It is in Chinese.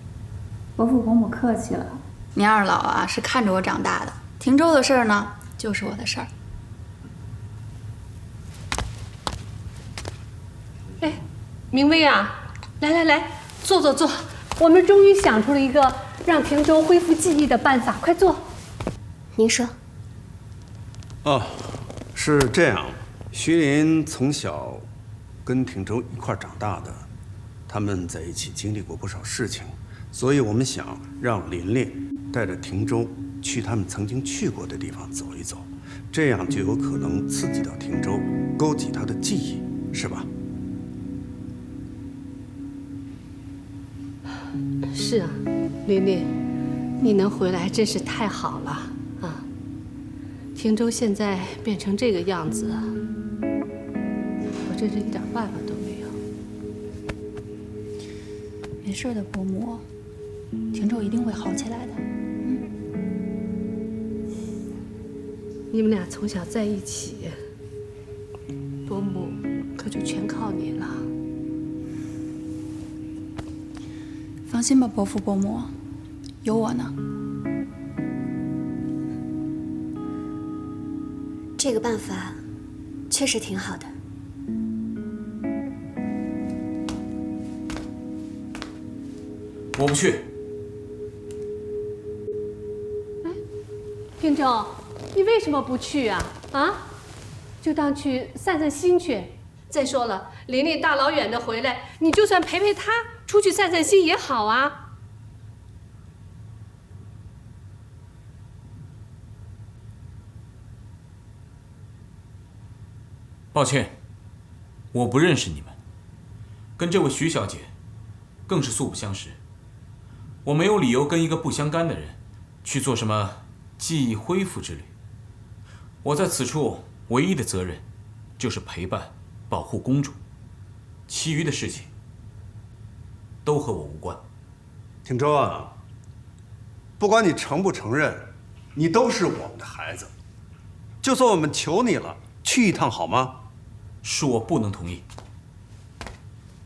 伯父伯母客气了，您二老啊是看着我长大的，停州的事儿呢就是我的事儿。哎，明威啊，来来来，坐坐坐，我们终于想出了一个让平州恢复记忆的办法，快坐。您说，哦，是这样，徐林从小跟挺州一块儿长大的，他们在一起经历过不少事情，所以我们想让琳琳带着挺舟去他们曾经去过的地方走一走，这样就有可能刺激到挺舟，勾起他的记忆，是吧？是啊，琳琳，你能回来真是太好了啊！汀州现在变成这个样子，我真是一点办法都没有。没事的，伯母，停州一定会好起来的。你们俩从小在一起，伯母可就全靠你了。放心吧，伯父伯母，有我呢。这个办法确实挺好的。我不去。汀州，你为什么不去啊？啊，就当去散散心去。再说了，琳琳大老远的回来，你就算陪陪她出去散散心也好啊。抱歉，我不认识你们，跟这位徐小姐更是素不相识。我没有理由跟一个不相干的人去做什么记忆恢复之旅。我在此处唯一的责任就是陪伴、保护公主，其余的事情都和我无关。挺舟啊，不管你承不承认，你都是我们的孩子。就算我们求你了，去一趟好吗？恕我不能同意。